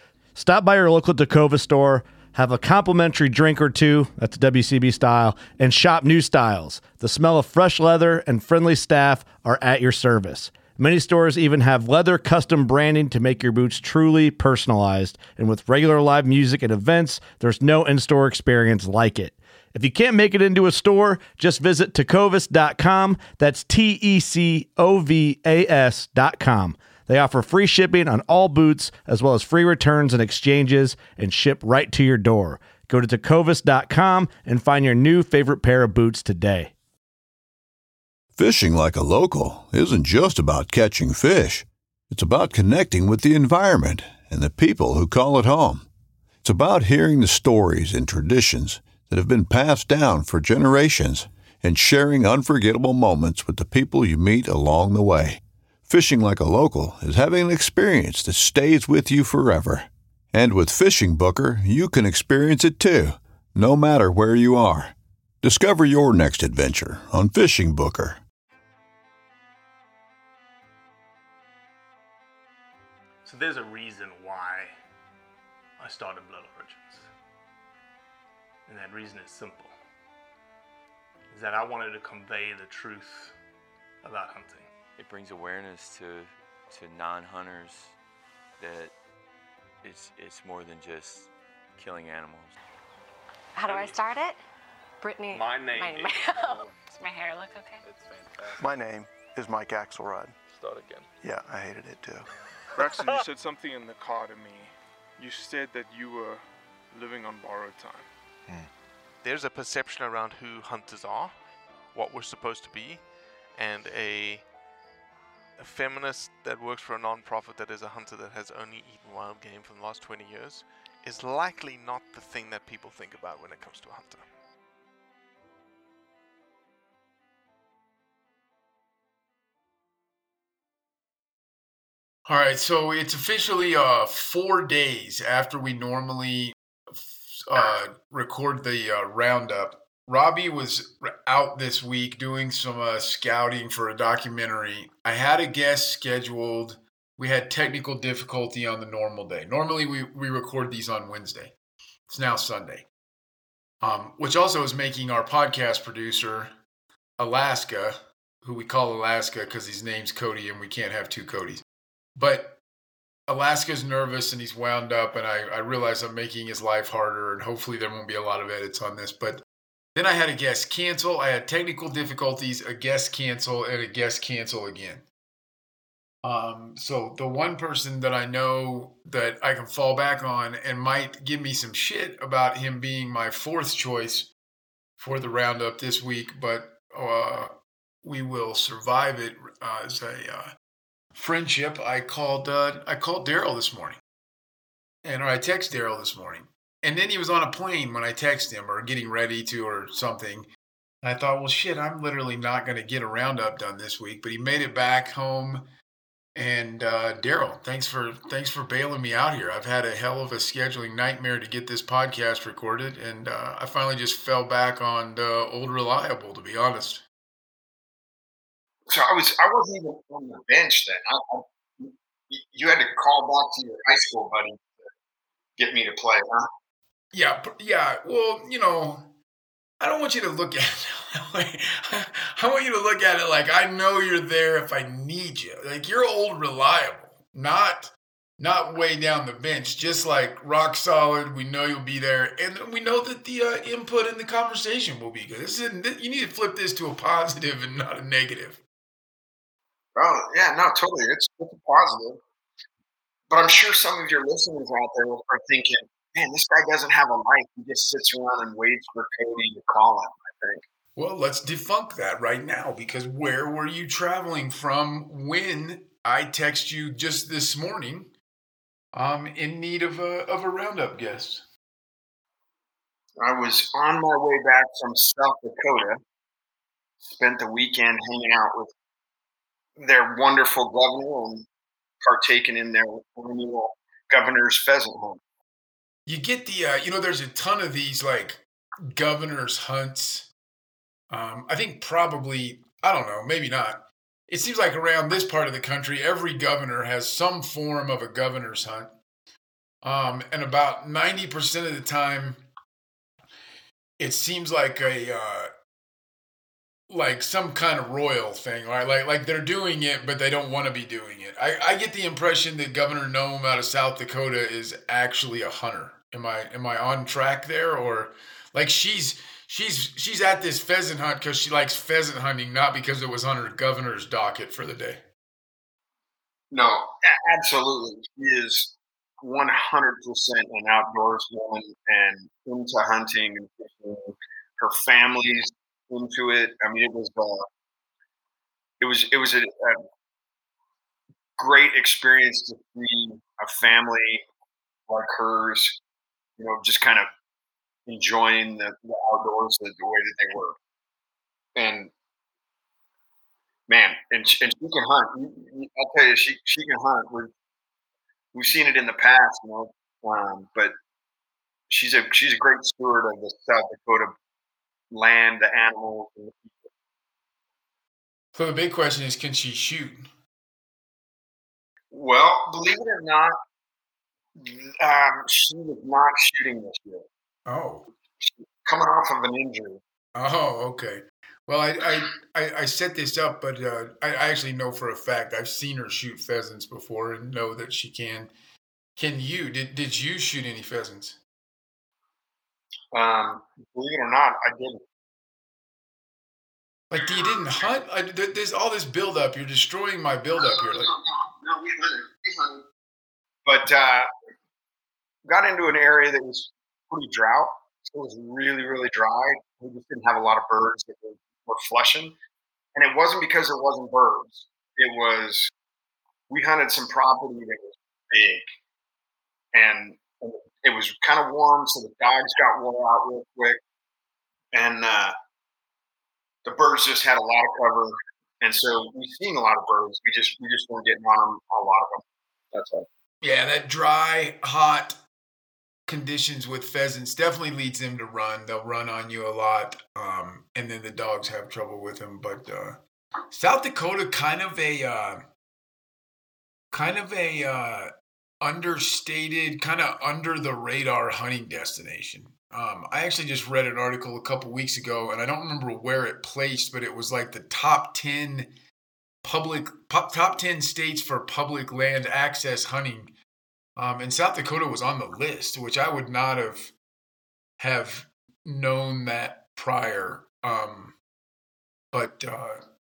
Stop by your local Tecova store, have a complimentary drink or two, that's WCB style, and shop new styles. The smell of fresh leather and friendly staff are at your service. Many stores even have leather custom branding to make your boots truly personalized. And with regular live music and events, there's no in store experience like it. If you can't make it into a store, just visit tecovas.com. That's T E C O V A S.com. They offer free shipping on all boots, as well as free returns and exchanges, and ship right to your door. Go to tecovas.com and find your new favorite pair of boots today. Fishing like a local isn't just about catching fish. It's about connecting with the environment and the people who call it home. It's about hearing the stories and traditions that have been passed down for generations and sharing unforgettable moments with the people you meet along the way. Fishing like a local is having an experience that stays with you forever. And with Fishing Booker, you can experience it too, no matter where you are. Discover your next adventure on Fishing Booker. So there's a reason why I started Blood Origins. And that reason is simple. Is that I wanted to convey the truth about hunting. It brings awareness to to non-hunters that it's it's more than just killing animals. How do I start it? Brittany. My name My, is- oh, Does my hair look okay? It's fantastic. My name is Mike Axelrod. Start again. Yeah, I hated it too. Braxton, you said something in the car to me. You said that you were living on borrowed time. Hmm. there's a perception around who hunters are, what we're supposed to be, and a, a feminist that works for a non-profit that is a hunter that has only eaten wild game for the last 20 years is likely not the thing that people think about when it comes to a hunter. All right, so it's officially uh four days after we normally uh record the uh, roundup. Robbie was out this week doing some uh, scouting for a documentary. I had a guest scheduled. We had technical difficulty on the normal day. Normally we we record these on Wednesday. It's now Sunday. Um, which also is making our podcast producer Alaska, who we call Alaska because his name's Cody and we can't have two Codys but Alaska's nervous and he's wound up, and I, I realize I'm making his life harder, and hopefully there won't be a lot of edits on this. But then I had a guest cancel. I had technical difficulties, a guest cancel, and a guest cancel again. Um, so the one person that I know that I can fall back on and might give me some shit about him being my fourth choice for the roundup this week, but uh, we will survive it uh, as a uh, friendship, I called uh, I called Daryl this morning, and or I text Daryl this morning, and then he was on a plane when I texted him or getting ready to or something. And I thought, well, shit, I'm literally not going to get a roundup done this week. But he made it back home, and uh, Daryl, thanks for thanks for bailing me out here. I've had a hell of a scheduling nightmare to get this podcast recorded, and uh, I finally just fell back on uh, old reliable, to be honest. So I was I wasn't even on the bench then. I, I, you had to call back to your high school buddy to get me to play, huh? Yeah, yeah. Well, you know, I don't want you to look at it way. I want you to look at it like I know you're there if I need you. Like you're old reliable, not not way down the bench, just like rock solid. We know you'll be there, and we know that the uh, input in the conversation will be good. This is you need to flip this to a positive and not a negative. Oh yeah, no, totally. It's, it's a positive. But I'm sure some of your listeners out there are thinking, man, this guy doesn't have a life. He just sits around and waits for Cody to call him. I think. Well, let's debunk that right now because where were you traveling from when I text you just this morning um, in need of a of a roundup guest. I was on my way back from South Dakota. Spent the weekend hanging out with their wonderful governor and partaking in their annual governor's pheasant hunt. You get the, uh, you know, there's a ton of these like governor's hunts. Um, I think probably, I don't know, maybe not. It seems like around this part of the country, every governor has some form of a governor's hunt. Um, and about 90% of the time, it seems like a, uh, like some kind of royal thing, right? Like like they're doing it, but they don't want to be doing it. I, I get the impression that Governor Noem out of South Dakota is actually a hunter. Am I am I on track there, or like she's she's she's at this pheasant hunt because she likes pheasant hunting, not because it was on her governor's docket for the day. No, absolutely. She is 100% an outdoors woman and into hunting and fishing. Her family's into it. I mean, it was uh, it was it was a, a great experience to see a family like hers, you know, just kind of enjoying the, the outdoors the, the way that they were. And man, and she, and she can hunt. I'll tell you, she she can hunt. We've we've seen it in the past, you know, um, but she's a she's a great steward of the South Dakota land, the animals, and the people. So the big question is, can she shoot? Well, believe it or not, um, she was not shooting this year. Oh, She's coming off of an injury. Oh, okay. Well, I I, I, I set this up, but uh, I, I actually know for a fact I've seen her shoot pheasants before and know that she can. Can you? Did did you shoot any pheasants? Um, believe it or not, I didn't. Like you didn't hunt? I, there- there's all this buildup. You're destroying my buildup here. Like, No, we hunted. We hunted. But uh, got into an area that was pretty drought. So it was really, really dry. We just didn't have a lot of birds that were, were flushing. And it wasn't because there wasn't birds. It was we hunted some property that was big, and, it was kind of warm, so the dogs got wore out real quick, and uh, the birds just had a lot of cover. And so we've seen a lot of birds. We just we just weren't getting on them, a lot of them. That's all. yeah, that dry, hot conditions with pheasants definitely leads them to run. They'll run on you a lot, um, and then the dogs have trouble with them. But uh, South Dakota, kind of a uh, kind of a uh, understated, kind of under the radar hunting destination. Um, I actually just read an article a couple weeks ago, and I don't remember where it placed, but it was like the top ten public top ten states for public land access hunting. Um, and South Dakota was on the list, which I would not have have known that prior. Um, but uh,